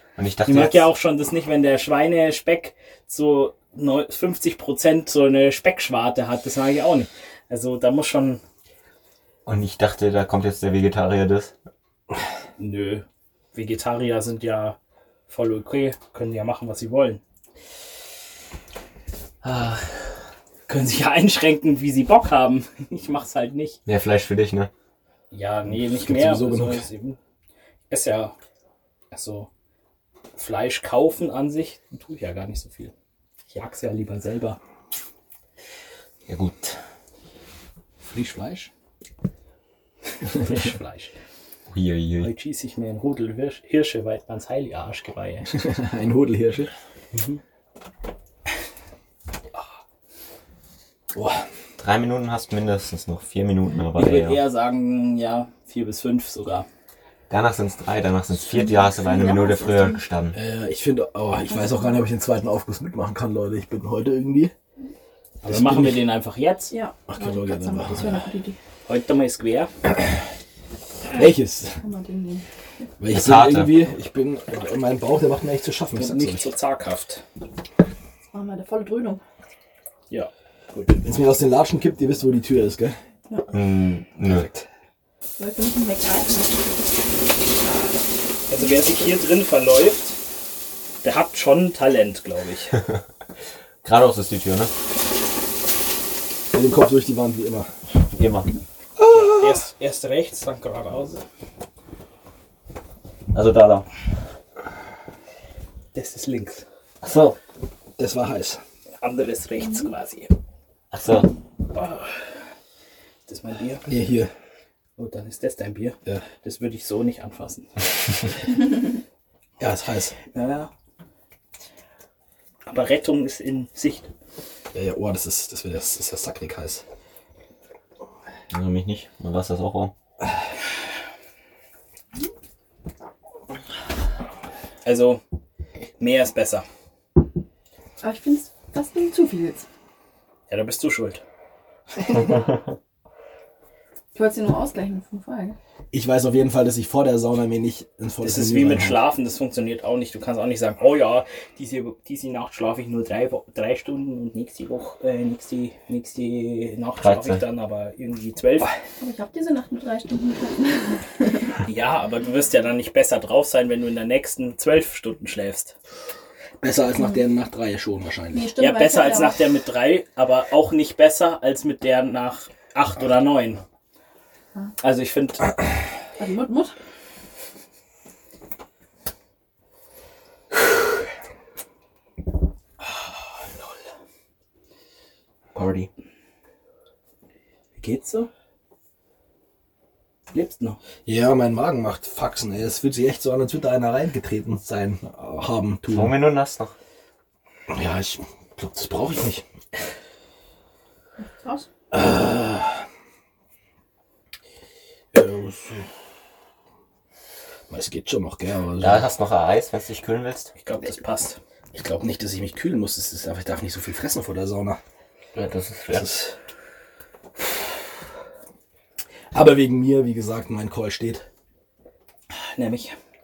Und ich dachte, ich mag jetzt, ja auch schon das nicht, wenn der Schweinespeck so neu- 50 Prozent so eine Speckschwarte hat, das mag ich auch nicht. Also da muss schon, und ich dachte, da kommt jetzt der Vegetarier das. nö, Vegetarier sind ja voll okay, können ja machen, was sie wollen. Ah. können sich ja einschränken, wie sie Bock haben. Ich mach's halt nicht. Mehr Fleisch für dich, ne? Ja, nee, nicht gibt's mehr. sowieso Also, genug. es eben- Ist ja. Achso. Fleisch kaufen an sich tue ich ja gar nicht so viel. Ich jag's ja lieber selber. Ja gut. Frischfleisch? Frischfleisch. Uiuiui. Heute schieße ich mir einen Rudel Hirsch- Hirsche weit ans heilige Arschgeweihe. Ein Hodelhirsche. Boah, Drei Minuten hast mindestens noch, vier Minuten ich aber würde ja. eher sagen, ja, vier bis fünf sogar. Danach sind es drei, danach sind es vier, die hast du aber eine Ja, Minute was ist früher denn? gestanden. Äh, ich finde, oh, ich weiß auch gar nicht, ob ich den zweiten Aufguss mitmachen kann, Leute. Ich bin heute irgendwie. Aber Das machen bin wir ich- den einfach jetzt. Ja, Ach, wollte können wir ich grad gerne sagen, machen, das wäre eine gute Idee. Heute mal quer. Welches? Kann man den nehmen. Weil ich Das bin Harte. irgendwie, ich bin, äh, mein Bauch, der macht mir echt zu schaffen. Ich Und sag's nicht euch. so zaghaft. Jetzt machen wir eine volle Dröhnung. Ja. Wenn's mir aus den Latschen kippt, ihr wisst, wo die Tür ist, gell? Hm, nö. Weil wir müssen weggreifen. Also wer sich hier drin verläuft, der hat schon Talent, glaube ich. Geradeaus ist die Tür, ne? Mit dem Kopf durch die Wand, wie immer. Immer. erst, erst rechts, dann geradeaus. Also da, da. Das ist links. Ach so. Das war heiß. Anderes rechts quasi. Ach so. Das ist mein Bier. Nee, hier. Oh, dann ist das dein Bier. Ja, Das würde ich so nicht anfassen. ja ist heiß. Ja, ja. Aber Rettung ist in Sicht. Ja, ja, oh, das ist, das wird, das ist ja sackrig heiß. Also mich nicht. Dann war's das auch warm. Also, mehr ist besser. Aber ich finde es fast ein zu viel jetzt. Ja, da bist du schuld. Ich wollte es dir nur ausgleichen von vorher. gell? Ich weiß auf jeden Fall, dass ich vor der Sauna mir nicht ein volles Das ist Menü wie mit reinhaue. Schlafen, das funktioniert auch nicht. Du kannst auch nicht sagen, oh ja, diese, diese Nacht schlafe ich nur drei, Wo- drei Stunden und nächste Woche, äh, nächste, nächste Nacht schlafe ich 13. dann aber irgendwie zwölf. Aber ich habe diese Nacht nur drei Stunden gehabt. Ja, aber du wirst ja dann nicht besser drauf sein, wenn du in der nächsten zwölf Stunden schläfst. Besser als nach der nach drei schon wahrscheinlich. stimmt, ja, weil ich besser hab als nach der mit drei, aber auch nicht besser als mit der nach acht oder neun. Ah. Also ich finde, auch- Also Mut, Mut. Party. geht's so? Lebst noch? Ja, mein Magen macht Faxen, ey. Es fühlt sich echt so an, als würde da einer reingetreten sein, äh, haben, Zwei tun. Minuten hast noch. Ja, ich glaube, das brauche ich nicht. Raus. Ja, es, Äh, es geht schon noch, gell? Aber Da hast noch ein Eis, wenn du dich kühlen willst. Ich glaube, das passt. Ich glaube nicht, dass ich mich kühlen muss. Es ist einfach, ich darf nicht so viel fressen vor der Sauna. Ja, das ist Das ist aber wegen mir, wie gesagt, mein Call steht. Nämlich,